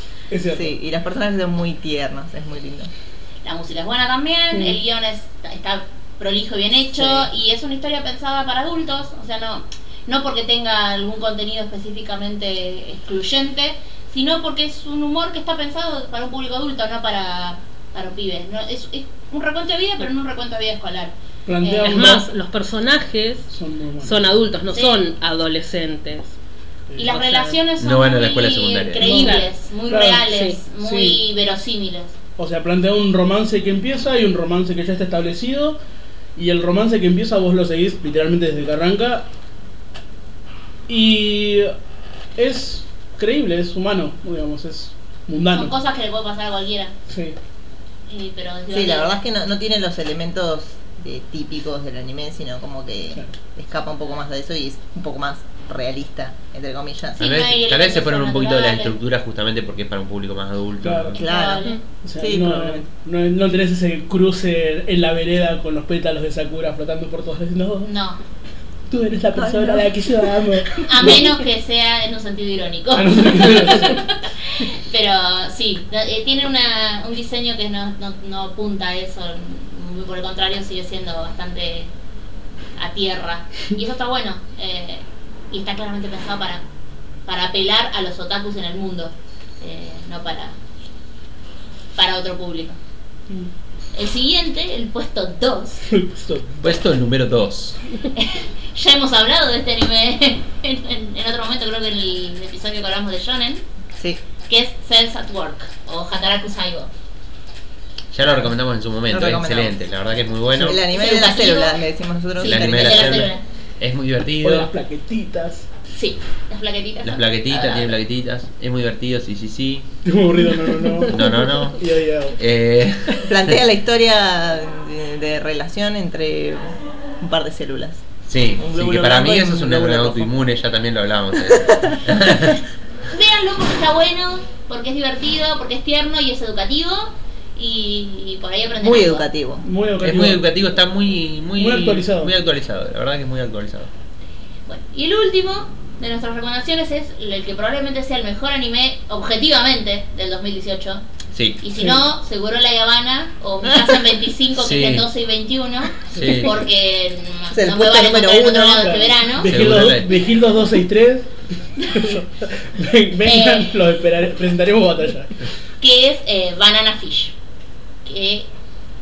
Es cierto. Sí, y las personajes son muy tiernas, es muy lindo. La música es buena también, Sí. el guión es- está prolijo y bien hecho, Sí. y es una historia pensada para adultos, o sea, no, no porque tenga algún contenido específicamente excluyente, sino porque es un humor que está pensado para un público adulto, no para, para pibes. No, es, es un recuento de vida, pero no un recuento de vida escolar. Plantea Eh, Es un- más, los personajes Son muy buenos. son adultos, no Sí. son adolescentes. Y las O sea, relaciones son no van a la muy escuela secundaria. creíbles, muy Claro, reales, sí, muy sí. verosímiles. O sea, plantea un romance que empieza y un romance que ya está establecido. Y el romance que empieza vos lo seguís literalmente desde que arranca. Y es creíble, es humano, digamos, es Son mundano. cosas que le puede pasar a cualquiera. Sí. y- pero desde Sí, la ahí- verdad es que no, no tiene los elementos eh, típicos del anime, sino como que Claro. escapa un poco más de eso y es un poco más realista, entre comillas. Sí, Tal no hay vez, tal vez se elementos ponen un poquito de las naturales. estructuras justamente porque es para un público más adulto. Claro. ¿no? Claro. Vale. O sea, Sí, no, probablemente. no, no tenés ese cruce en la vereda con los pétalos de Sakura flotando por todos lados. No, No, tú eres la persona no. a la que yo amo. a menos que sea en un sentido irónico. A Ah, no ser que- Pero sí, da- eh, tiene una, un diseño que no, no, no apunta a eso, muy por el contrario sigue siendo bastante a tierra. Y eso está bueno, eh, y está claramente pensado para, para apelar a los otakus en el mundo, eh, no para, para otro público. El siguiente, el puesto 2. Stop. Puesto número 2. Ya hemos hablado de este anime en, en- en otro momento, creo que en el episodio que hablamos de Shonen, Sí, que es Cells at Work o Hataraku Saibo. Ya lo recomendamos en su momento, Lo eh, recomendamos. excelente. La verdad que es muy bueno. el anime es de las educativo. células, le decimos nosotros. Sí, el anime de la de la célula. célula. Es muy O las divertido. plaquetitas. Sí, las plaquetitas. Las son- plaquetitas, Ah, tiene plaquetitas. Es muy divertido, sí, sí, sí. Estoy aburrido, no, no, no. No, no, no. Yo, yo. Eh, Plantea la historia de, de relación entre un par de células. sí, Un sí, glóbulo que para blanco mí y eso es un una enfermedad glóbulo rojo. autoinmune, ya también lo hablábamos. eh. Véanlo porque está bueno, porque es divertido, porque es tierno y es educativo. Y, y por ahí aprenden. Muy algo. educativo. Muy educativo. es muy educativo, está muy, muy, Muy actualizado. muy actualizado, la verdad que es muy actualizado. Bueno, y el último de nuestras recomendaciones es el que probablemente sea el mejor anime objetivamente del 2018. Sí, Y si Sí. no, seguro La Habana o Mi Casa en 25, que Sí. es el 12 y 21. Sí. Porque mm, Es el no me puesto vale número encontrar en uno. otro lado este Claro. verano. De Seguro Gildo- que- de Gildo 263. Ven- Vengan, Eh. los esperaré- presentaremos batalla. que es eh, Banana Fish. Que